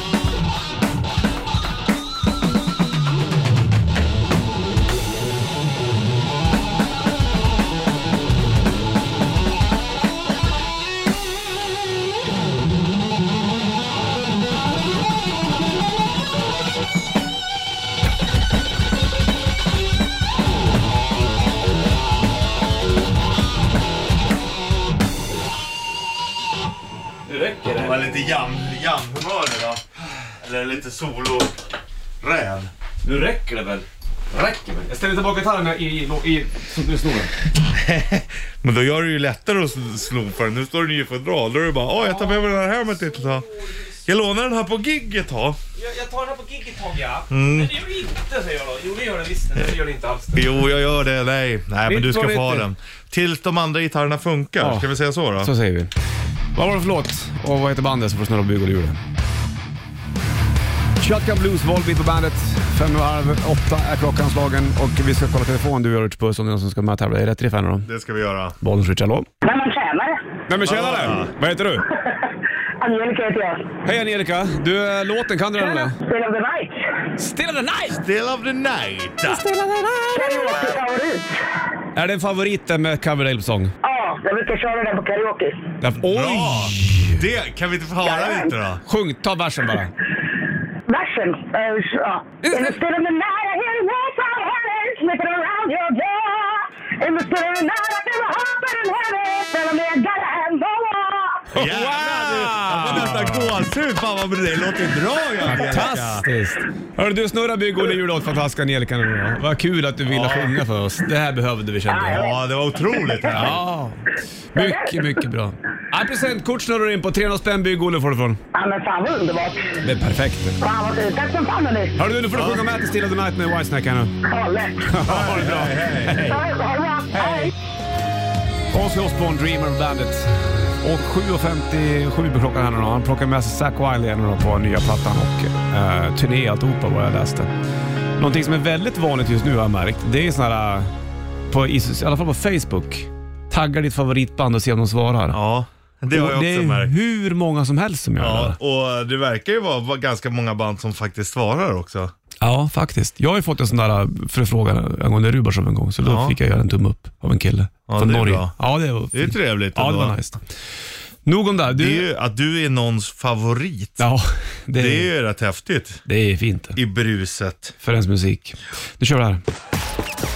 Det var lite jam, jam-humör idag. Eller lite solo räv. Nu räcker det väl? Räcker väl? Jag ställer tillbaka gitarren i, i, i, så att du snor den. Men då gör det ju lättare att sno för den. Nu står den ju i fodral. Då är det bara, åh jag tar med mig den här hem ett litet tag. Jag lånar den här på gigget ha. Jag, jag tar den på gigget tag ja. Men det gör det inte säger jag då. Jo det gör det visst. Det gör det inte alls. Jo, jag gör det. Nej, nej men du ska få ha 1990. den. Tills de andra gitarrerna funkar. Ja. Ska vi säga så då? Så säger vi. Vad var det för låt? Och vad heter bandet som får snurra på bygg och hjulen? Shotgun Blues, Volbeat på bandet. Fem och halv åtta är klockan slagen och vi ska kolla telefon du och Rich Puss om det är någon som ska med och tävla. Är det rätt riff här nu då? Det ska vi göra. Bollens Rich, hallå? Nej men tjänare! Nej men tjenare! Ah. Vad heter du? Angelica heter jag. Hej Angelica! Du, eh, låten kan du den eller? Spel of the night. Still of the night! Still of the night. Karaoke favorit. Är det en favorit den med Cover Ape-sång? Ja, jag brukar köra den på karaoke. Oj! Bra! Det kan vi inte få höra lite då? Sjung, ta versen bara. Versen. eh, ja. In the still of the night I hear the walls of heaven slipping around your door. In the still of the night I feel a heartbeat in heaven. Telling me I gotta have more. Jävlar! du- Jag får nästan gåshud. Fan vad det låter bra ju, Angelica. Fantastiskt! Hörru du, snurra bygg och jul åt fantastiska Angelica nu då. Vad kul att du ville sjunga för oss. Det här behövde vi kände jag. Ja, det var otroligt. Ja, mycket, mycket bra. Ja, presentkort snurrar du in på. 300 spänn bygg Olle får du från. Ja men fan vad underbart. Det är perfekt. Fan vad fint. Tack som fan hörni. Hörru du, nu får du sjunga med till Still of the Night med Whitesnake här nu. Ja, lätt. Ha det bra. Ha det bra. Hej. Ozzy Osbourne, Dreamer of Bandit. Och 7.57 blir klockan här nu då. Han plockar med sig Zack Wiley igen nu då på nya plattan och eh, turné alltihopa vad jag läste. Någonting som är väldigt vanligt just nu har jag märkt, det är sådana här, eh, på, i, i alla fall på Facebook, Tagga ditt favoritband och se om de svarar. Ja, det har jag Och det också är märkt. hur många som helst som gör Ja, det. och det verkar ju vara vara ganska många band som faktiskt svarar också. Ja, faktiskt. Jag har ju fått en sån där eh, förfrågan angående Rubarsov en gång, så då Ja. fick jag göra en tumme upp av en kille Ja, från det är Norge. bra. Ja, det var Det är fint. trevligt Ja, det ändå. var nice. Nog om det. Du, Det är ju att du är någons favorit. Ja, det, Det är är, ju rätt häftigt det är fint i bruset. för ens musik. Nu kör vi det här.